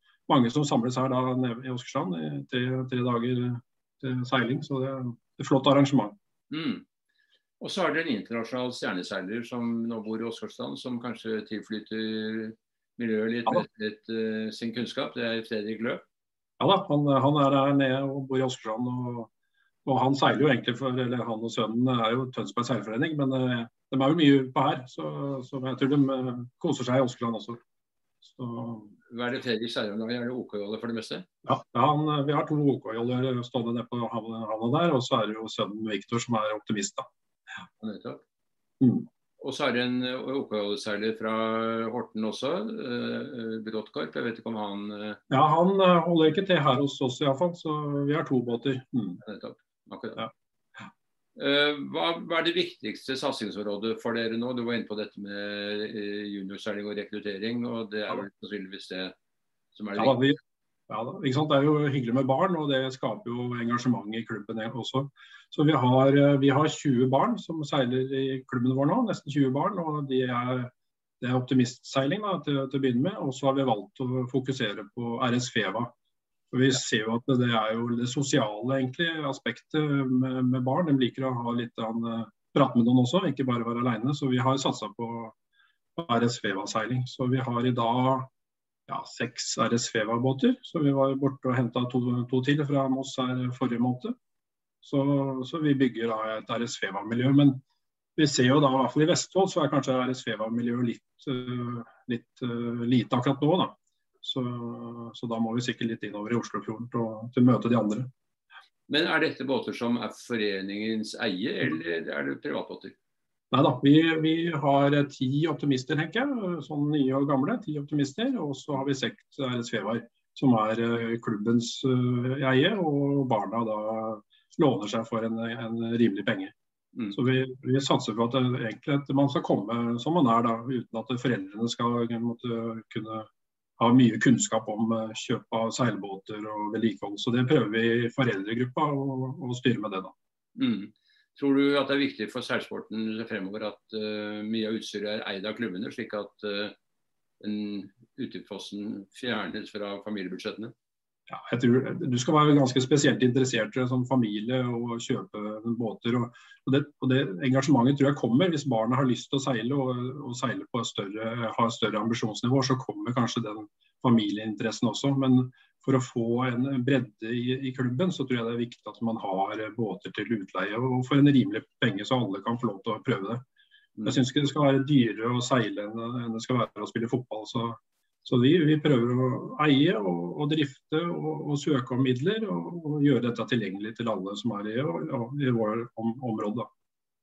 mange som samles her da i Åsgårdstrand i tre, tre, dager til seiling. Så det er et flott arrangement. Mm. Og så er det en internasjonal stjerneseiler som nå bor i Åsgårdstrand, som kanskje tilflytter miljøet litt litt, uh, sin kunnskap. Det er Fredrik Løp. Ja da, han, han er her nede og bor i Åsgårdstrand. Og, og, han seiler jo egentlig for, eller han og sønnen er jo Tønsberg seilforening, men uh, de er jo mye på her. Så, så jeg tror de koser seg i Åsgårdstrand også. Så, Hva er det Fredrik seiler om? Er det OK-jolle for det meste? Ja, ja han, vi har to OK-joller stående nede på havna der. Og så er det jo sønnen Viktor som er optimist, da. Ja, nettopp. Mm. Og så er det en OK-seiler fra Horten også, eh, Bråttkorp. Jeg vet ikke om han eh... Ja, han uh, holder ikke til her hos oss iallfall, så vi har to båter. Mm. Akkurat. Ja. Eh, hva, hva, er det viktigste satsingsområdet for dere nå? Du var inne på dette med juniorseiling og rekruttering, og det er vel sannsynligvis det som er det ja, viktige? Ja, ikke sant? Det er jo hyggelig med barn, og det skaper jo engasjement i klubben også. Så vi har, eh, vi har 20 barn som seiler i klubben vår nå, nesten 20 barn. og de er, Det er optimistseiling da, til, til å begynne med. Og så har vi valgt å fokusere på RS Feva. For Vi ser jo at det er jo det sosiale egentlig, aspektet med, med barn. De liker å ha litt an, eh, prate med noen også, ikke bare være alene. Så vi har satsa på RS Feva-seiling. Så vi har i dag ja, seks RS Feva-båter. Så vi var borte og henta to, to, til fra Moss her forrige måned. Så, så vi bygger da et RS Feva-miljø. Men vi ser jo da, i hvert fall i Vestfold, så er kanskje RS Feva-miljøet litt, uh, litt uh, lite akkurat nå. da. Så, så, da må vi sikkert litt innover i Oslofjorden til, til å møte de andre. Men er dette båter som er foreningens eie, eller er det privatbåter? Nei da, vi, vi, har ti optimister, tenker jeg. Sånn nye og gamle. Ti optimister. Og så har vi seks RSV-var, som er eh, klubbens uh, eie. Og barna da låner seg for en, en rimelig penge. Mm. Så vi, vi, satser på at, at man skal komme som man er, da, uten at foreldrene skal måtte, kunne ha mye kunnskap om uh, kjøp av seilbåter og vedlikehold. Så det prøver vi i foreldregruppa å, å styre med det. da. Mm. Tror du at det er viktig for seilsporten fremover at uh, mye av utstyret er eid av klubbene, slik at uh, den utgiftsposten fjernes fra familiebudsjettene? Ja, jeg tror Du skal være ganske spesielt interessert som familie og kjøpe båter. Og, og, det, og, det, engasjementet tror jeg kommer hvis barna har lyst til å seile og, og seile på større, har større ambisjonsnivå. Så kommer kanskje den familieinteressen også. Men for å få en bredde i, i, klubben, så tror jeg det er viktig at man har båter til utleie og for en rimelig penge, så alle kan få lov til å prøve det. Jeg syns ikke det skal være dyrere å seile enn det skal være å spille fotball. Så så vi, vi, prøver å eie og, og drifte og, og, søke om midler og, og, gjøre dette tilgjengelig til alle som er i, i vårt om, område.